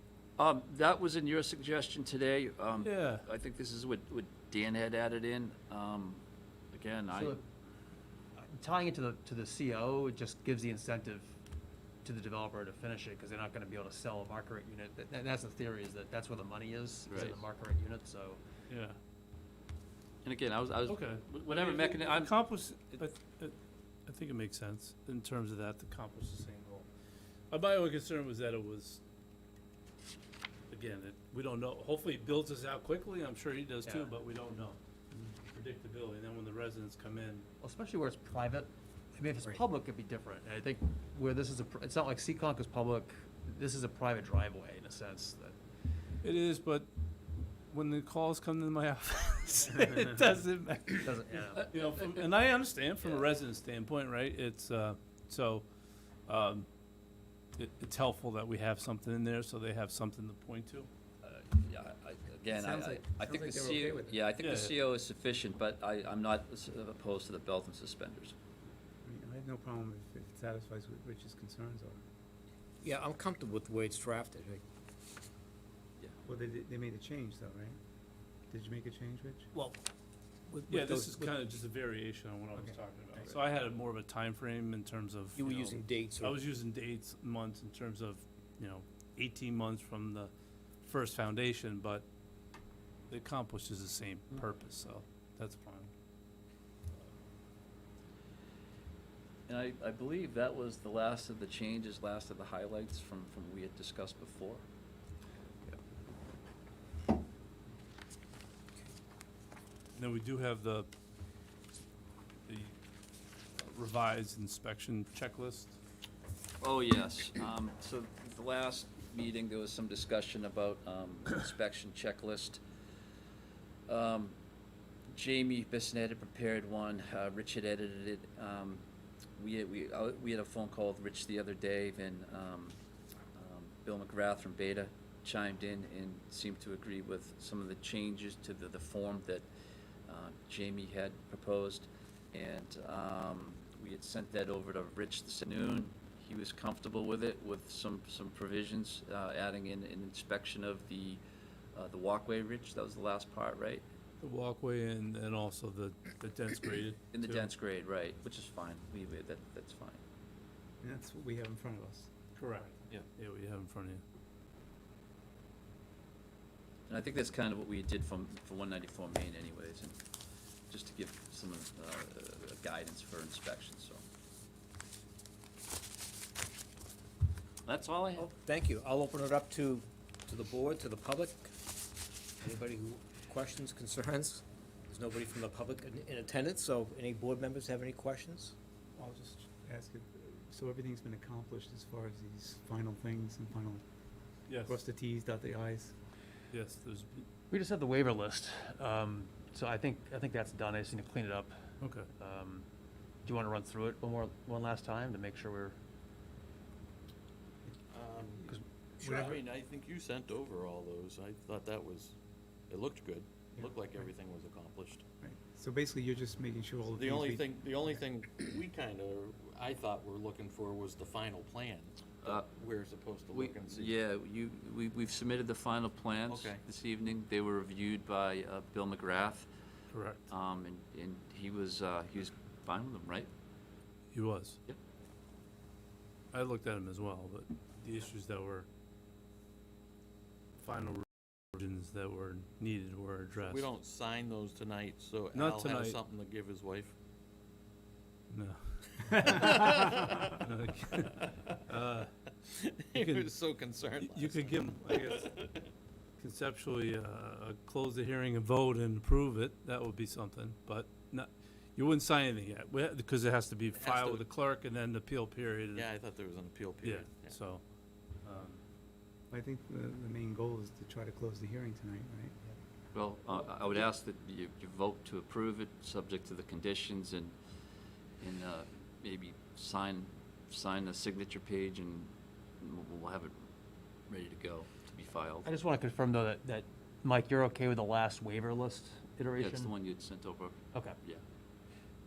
Um, that was in your suggestion today, um, yeah, I think this is what, what Dan had added in, um, again, I, So uh, tying it to the, to the CO, it just gives the incentive to the developer to finish it, because they're not gonna be able to sell a market rate unit. That- That, that's the theory, is that that's where the money is, is in the Right. market rate unit, so. yeah, and again, I was, I was, okay. wh- whatever If it- mechani- if it I'm- accomplishes- I, I- I think it makes sense in terms of that, to accomplish the same goal. Uh, My only concern was that it was, again, it, we don't know, hopefully it builds us out quickly, I'm sure he does too, Yeah. but we don't know. Predictability, and then when the residents come in, Well, Especially where it's private, I mean, if Right. it's public, it'd be different, and I think where this is a, pr- it's not like Seekonk is public, this is a private driveway in a sense, that, it is, but when the calls come to my office, it doesn't matter. uh, doesn't, yeah. You know, from, and I understand from a resident standpoint, right, it's, uh, so, um, it, it's helpful that we have something in there, so they have something to point to. Uh, Yeah, I- I- again, Sounds I, I like- sounds think the like they were okay CO, with it. yeah, I think Yeah, the yeah. CO is sufficient, but I, I'm not s- opposed to the belt and suspenders. I mean, I have no problem if if it satisfies what Rich's concerns are. Yeah, I'm comfortable with the way it's drafted. like- Well, they, did- they made a change though, right? Did you make a change, Rich? Well, with, Yeah, with this those. is with- kinda just a variation on what I was Okay. talking about, Right. so I had a more of a time frame in terms of, You were know, using dates I or, was using dates, months, in terms of, you know, eighteen months from the first foundation, but it accomplishes the same Mm. purpose, so that's fine. And I, I believe that was the last of the changes, last of the highlights from, from we had discussed before. Now, we do have the the revised inspection checklist. Oh, yes. Um, so the last meeting, there was some discussion about, um, inspection checklist. Um, Jamie Bissonette had prepared one, uh, Rich had edited it. Um, we had, we, uh, we had a phone call with Rich the other day and, um, um, Bill McGrath from Beta chimed in and seemed to agree with some of the changes to the, the form that, uh, Jamie had proposed. And, um, we had sent that over to Rich this afternoon. He was comfortable with it, with some, some provisions, uh, adding in an inspection of the, uh, the walkway, Rich, that was the last part, right? The walkway and, and also the, the dense graded. In the too. dense grade, right, which is fine, we, we- that, that's fine. And that's what we have in front of us. Correct. Yeah. Yeah, what you have in front of you. And I think that's kind of what we did from, for one ninety-four Main anyways, and just to give some, uh, uh, guidance for inspection, so. That's all I have. Oh, thank you. I'll open it up to, to the board, to the public. Anybody who, questions, concerns? There's nobody from the public in- in attendance, so any board members have any questions? I'll just ask if, so everything's been accomplished as far as these final things and final, cross Yes, the Ts, dot the Is? yes, there's, We just have the waiver list, um, so I think, I think that's done, I just need to clean it up. okay. Um, do you wanna run through it one more, one last time to make sure we're? Um, 'Cause Sure, I mean, I think you sent over all those, I thought that was, it looked good, Yeah. looked like everything was accomplished. Right, so basically you're just making sure all the things The only we- thing, the only thing we kinda, I thought we're looking for was the final plan, Uh, that we're supposed to We, look and see. yeah, you, we, we've submitted the final plans Okay. this evening, they were reviewed by, uh, Bill McGrath, Correct. um, and, and he was, uh, he was fine with them, right? He was. Yep. I looked at him as well, but the issues that were final revisions that were needed were addressed. We don't sign those tonight, so Not Al tonight. has something to give his wife. No. Uh, He can- was so concerned You last could give, 'em, I guess, conceptually, uh, uh, close the hearing and vote and approve it, that would be something, but not, you wouldn't sign anything yet, we- because it has to be has filed to- with the clerk and then the appeal period. and- Yeah, I thought there was an appeal Yeah, period. yeah. so, um, I think the, the main goal is to try to close the hearing tonight, right? Well, uh, I would ask that you, you vote to approve it, subject to the conditions and, and, uh, maybe sign, sign the signature page and we'll- we'll have it ready to go, to be filed. I just wanna confirm though that, that, Mike, you're okay with the last waiver list Yeah, iteration? it's the one you'd sent over, Okay, yeah.